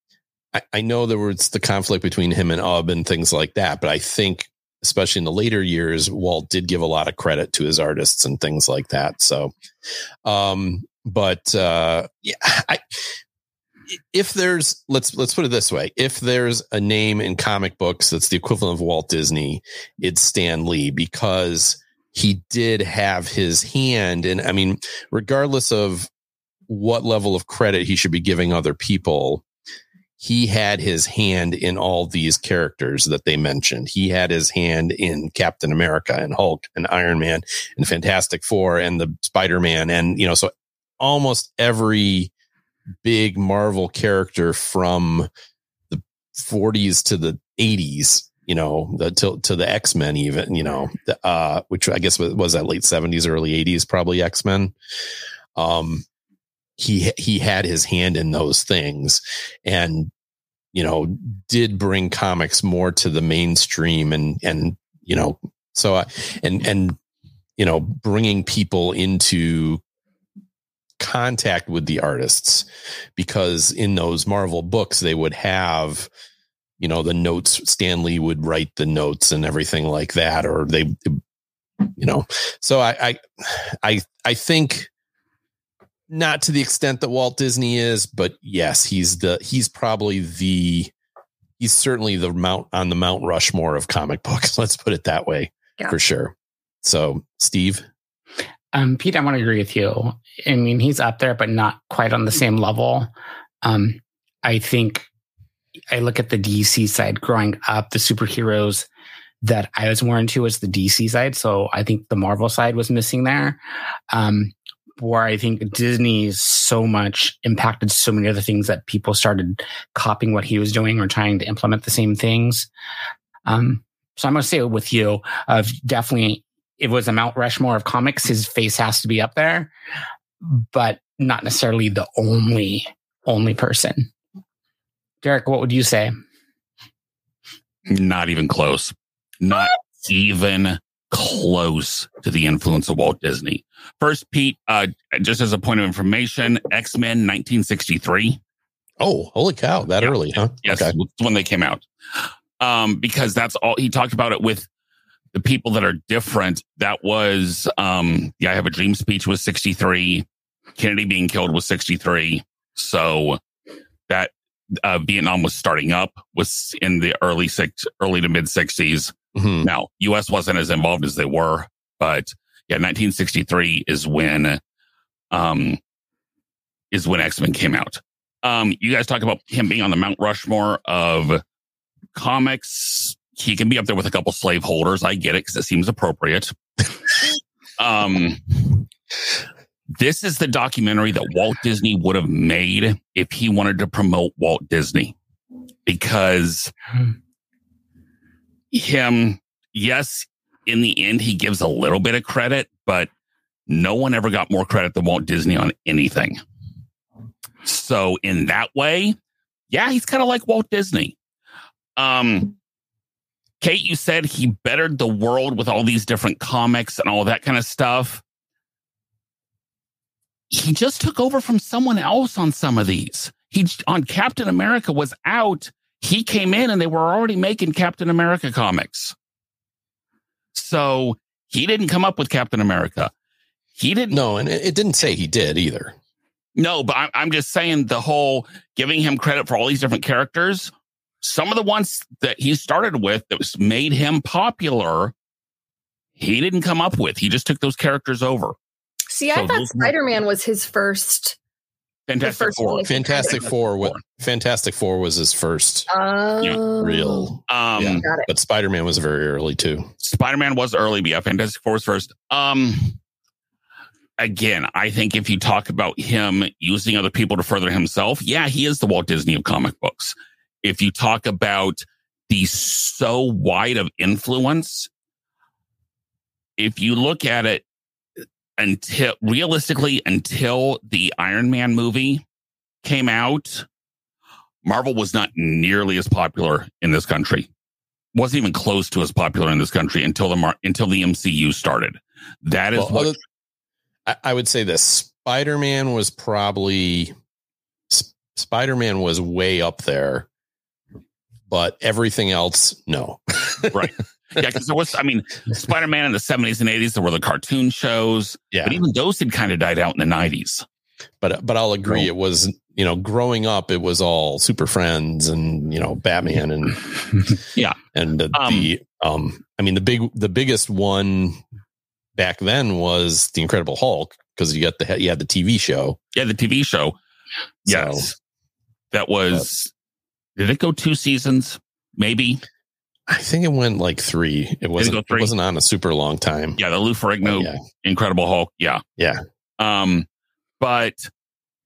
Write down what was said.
I, I know there was the conflict between him and Ub and things like that but I think especially in the later years, Walt did give a lot of credit to his artists and things like that. So, um, but uh, yeah, I, if there's let's let's put it this way, if there's a name in comic books that's the equivalent of Walt Disney, it's Stan Lee because he did have his hand, and I mean, regardless of what level of credit he should be giving other people he had his hand in all these characters that they mentioned. He had his hand in Captain America and Hulk and Iron Man and Fantastic Four and the Spider Man. And, you know, so almost every big Marvel character from the 40s to the 80s, you know, the, to, to the X Men, even, you know, uh, which I guess was, was that late 70s, early 80s, probably X Men. Um, he he had his hand in those things and you know did bring comics more to the mainstream and and you know so I, and and you know bringing people into contact with the artists because in those Marvel books they would have you know the notes stan lee would write the notes and everything like that or they you know so I I I, I think not to the extent that Walt Disney is, but yes, he's the he's probably the he's certainly the mount on the Mount Rushmore of comic books. Let's put it that way yeah. for sure. So, Steve, um, Pete, I want to agree with you. I mean, he's up there, but not quite on the same level. Um, I think I look at the DC side growing up, the superheroes that I was more into was the DC side. So I think the Marvel side was missing there. Um, where I think Disney so much impacted so many other things that people started copying what he was doing or trying to implement the same things. Um, so I'm going to say with you of definitely it was a Mount Rushmore of comics. His face has to be up there, but not necessarily the only only person. Derek, what would you say? Not even close. Not what? even close to the influence of Walt Disney. First, Pete, uh, just as a point of information, X Men 1963. Oh, holy cow! That yeah. early, huh? Yes, okay. when they came out. Um, because that's all he talked about it with the people that are different. That was, um, yeah, I have a dream speech was 63. Kennedy being killed was 63. So that uh, Vietnam was starting up was in the early six, early to mid 60s. Mm-hmm. Now, US wasn't as involved as they were, but yeah, 1963 is when, um, is when X Men came out. Um, you guys talk about him being on the Mount Rushmore of comics. He can be up there with a couple slaveholders. I get it because it seems appropriate. um, this is the documentary that Walt Disney would have made if he wanted to promote Walt Disney because him, yes, in the end, he gives a little bit of credit, but no one ever got more credit than Walt Disney on anything. So in that way, yeah, he's kind of like Walt Disney. Um, Kate, you said he bettered the world with all these different comics and all that kind of stuff. He just took over from someone else on some of these. He on Captain America was out he came in and they were already making Captain America comics. So he didn't come up with Captain America. He didn't. No, and it didn't say he did either. No, but I'm just saying the whole giving him credit for all these different characters. Some of the ones that he started with that was made him popular, he didn't come up with. He just took those characters over. See, I So thought Spider Man was his first. Fantastic first Four. Fantastic Four. What Fantastic Four was his first Oh, real, Um, Yeah. But Spider Man was very early too. Spider Man was early, but yeah, Fantastic Four was first. Um, again, I think if you talk about him using other people to further himself, yeah, he is the Walt Disney of comic books. If you talk about the so wide of influence, if you look at it until realistically, until the Iron Man movie came out, Marvel was not nearly as popular in this country wasn't even close to as popular in this country until the Mar- until the MCU started. That is Well, what other- I, would say this Spider Man was probably Spider Man was way up there, but everything else, no. right. Yeah, because there was, I mean, Spider Man in the seventies and eighties, there were the cartoon shows, Yeah, but even those had kind of died out in the nineties. but but I'll agree. It was you know growing up, it was all Super Friends and you know Batman and Yeah. and the, Um, the um I mean the big the biggest one back then was the Incredible Hulk because you got the you had the TV show. Yeah, the TV show. Yes, So, that was. Did it go two seasons? Maybe. I think it went like three. It wasn't. It three? wasn't on a super long time. Yeah, the Lou Ferrigno yeah. Incredible Hulk. Yeah. Yeah. Um, but